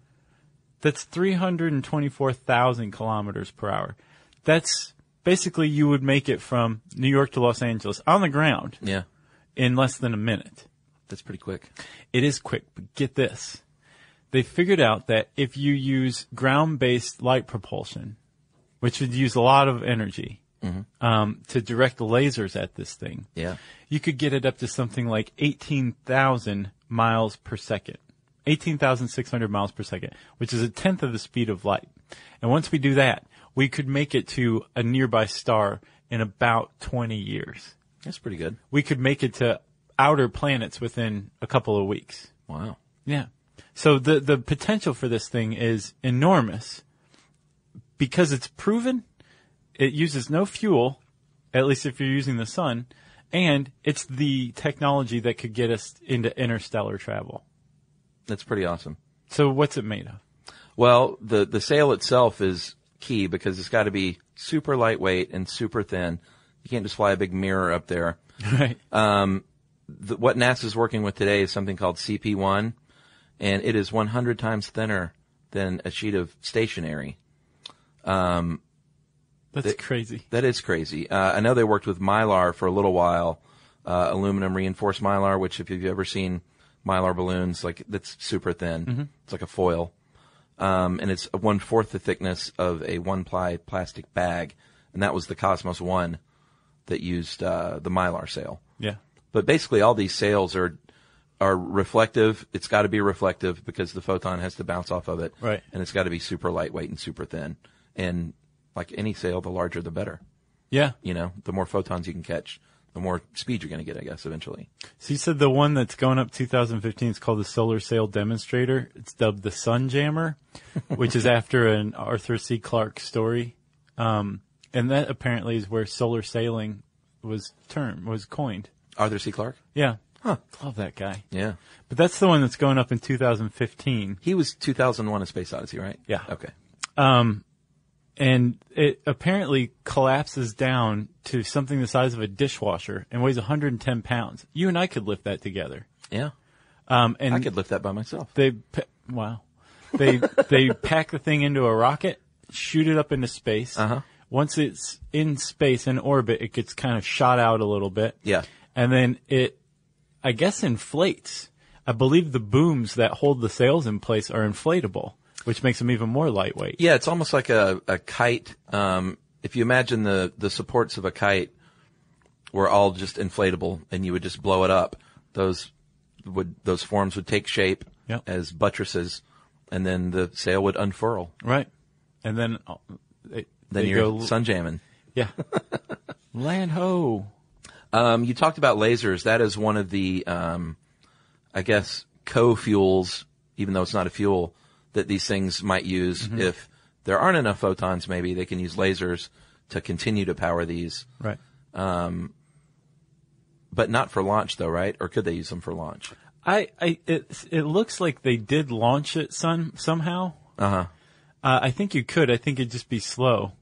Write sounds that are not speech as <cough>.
That's 324,000 kilometers per hour. That's basically you would make it from New York to Los Angeles on the ground Yeah. in less than a minute. That's pretty quick. It is quick, but get this. They figured out that if you use ground based light propulsion, which would use a lot of energy um, to direct lasers at this thing, Yeah. you could get it up to something like 18,000 miles per second. 18,600 miles per second, which is a tenth of the speed of light. And once we do that, we could make it to a nearby star in about 20 years. That's pretty good. We could make it to outer planets within a couple of weeks. Wow. Yeah. So the the potential for this thing is enormous because it's proven it uses no fuel, at least if you're using the sun, and it's the technology that could get us into interstellar travel. That's pretty awesome. So what's it made of? <laughs> Well, the, the sail itself is key because it's got to be super lightweight and super thin. You can't just fly a big mirror up there. Right. The, what NASA's working with today is something called CP1, and it is 100 times thinner than a sheet of stationery. That's crazy. That is crazy. Uh, I know they worked with Mylar for a little while, uh, aluminum reinforced Mylar, which if you've ever seen Mylar balloons, like that's super thin. It's like a foil. Um, and it's one fourth the thickness of a one ply plastic bag. And that was the Cosmos One that used, uh, the Mylar sail. Yeah. But basically all these sails are, are reflective. It's got to be reflective because the photon has to bounce off of it. Right. And it's got to be super lightweight and super thin. And like any sail, the larger the better Yeah. you know, the more photons you can catch, the more speed you're going to get, I guess, eventually. So you said the one that's going up 2015 is called the Solar Sail Demonstrator. It's dubbed the <laughs> Sun Jammer, which is after an Arthur C. Clarke story, um, and that apparently is where solar sailing was term was coined. Arthur C. Clarke? Yeah, Huh. love that guy. Yeah. But that's the one that's going up in 2015, He was 2001 A Space Odyssey, right? Yeah. Okay. Um, and it apparently collapses down to something the size of a dishwasher and weighs 110 pounds. You and I could lift that together. Yeah. Um, and I could lift that by myself. They pa- wow. They they pack the thing into a rocket, shoot it up into space. Uh-huh. Once it's in space in orbit, it gets kind of shot out a little bit. Yeah. And then it I guess inflates. I believe the booms that hold the sails in place are inflatable, which makes them even more lightweight. Yeah, it's almost like a, a kite. Um, if you imagine the, the supports of a kite were all just inflatable and you would just blow it up, those would, those forms would take shape Yep. as buttresses and then the sail would unfurl. Right. And then uh, they, Then they you're go sun jamming. yeah. <laughs> Land ho. Um, you talked about lasers. That is one of the, um, I guess, co-fuels, even though it's not a fuel, that these things might use. If there aren't enough photons, maybe they can use lasers to continue to power these, Right. but not for launch though, right? Or could they use them for launch? I, I it, it looks like they did launch it some, somehow. Uh Uh, I think you could. I think it'd just be slow.